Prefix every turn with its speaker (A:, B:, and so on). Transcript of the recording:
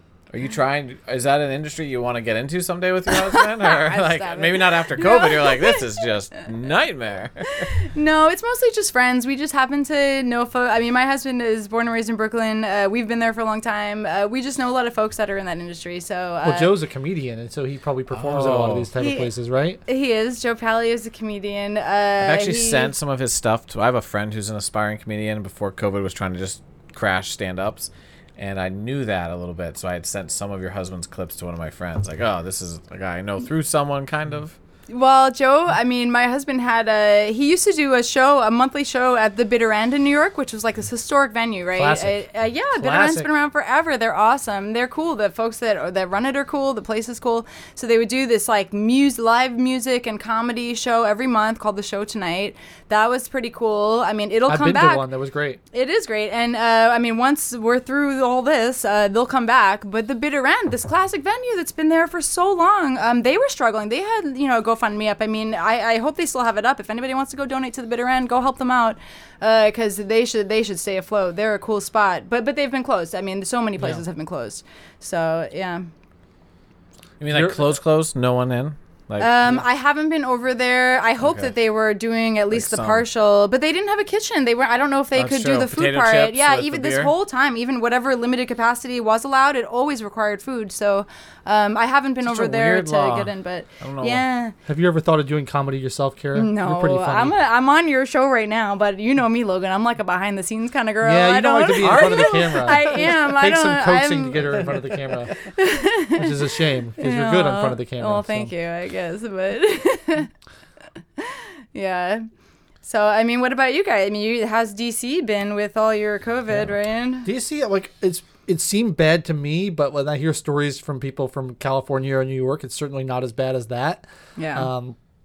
A: are you trying? Is that an industry you want to get into someday with your husband, or like maybe not after COVID? You're like, this is just nightmare.
B: No, it's mostly just friends. We just happen to know folks. I mean, my husband is born and raised in Brooklyn. Uh, we've been there for a long time. Uh, we just know a lot of folks that are in that industry. So, uh,
C: Well, Joe's a comedian, and so he probably performs at a lot of
A: Oh.
C: these type
B: He-
C: of places, right?
B: he is. Joe Pally is a comedian. Uh,
A: I've actually
B: he-
A: sent some of his stuff to. I have a friend who's an aspiring comedian. Before COVID was trying to just crash stand-ups, and I knew that a little bit, so I had sent some of your husband's clips to one of my friends. Like, oh, this is a guy I know through someone, kind of.
B: Well, Joe, I mean, my husband had a. He used to do a show, a monthly show at the Bitter End in New York, which was like this historic venue, right?
C: Classic.
B: Uh, uh, yeah, Bitter End's been around forever. They're awesome. They're cool. The folks that that run it are cool. The place is cool. So they would do this like muse, live music and comedy show every month called the Show Tonight. That was pretty cool. I mean, it'll
C: I've
B: come
C: been
B: back.
C: to one that was great.
B: It is great, and uh, I mean, once we're through all this, uh, they'll come back. But the Bitter End, this classic venue that's been there for so long, um, they were struggling. They had, you know, GoFundMe up. I mean, I, I hope they still have it up. If anybody wants to go donate to the Bitter End, go help them out, uh, because they should they should stay afloat. They're a cool spot, but but they've been closed. I mean, so many places
C: Yeah.
B: have been closed. So yeah.
A: You mean like
C: You're-
A: close, close, no one in? Like,
B: Um, I haven't been over there. I hope
A: Okay.
B: that they were doing at least the
A: some.
B: partial, but they didn't have a kitchen. They were. I don't know if they
A: That's
B: could do the food
A: Potato
B: part. Yeah, even this whole time, even whatever limited capacity was allowed, it always required food. So, um, I haven't been
A: Such
B: over there to
A: law.
B: get in. But
A: I don't know.
B: yeah,
C: Have you ever thought of doing comedy yourself, Kara?
B: no,
C: You're pretty funny.
B: I'm a, I'm on your show right now, but you know me, Logan. I'm like a behind the scenes kind of girl.
C: yeah,
B: I
C: you don't like to be in front of the camera.
B: I am. I
C: Take
B: don't.
C: some coaxing
B: I'm,
C: to get her in front of the camera, which is a shame because you're good in front of the camera.
B: Well, thank
C: so.
B: you, I guess, but yeah. So, I mean, what about you guys? I mean, you, how's DC been with all your COVID, Ryan?
C: DC, like it's it seemed bad to me, but when I hear stories from people from California or New York, it's certainly not as bad as that.
B: Yeah.
C: Um,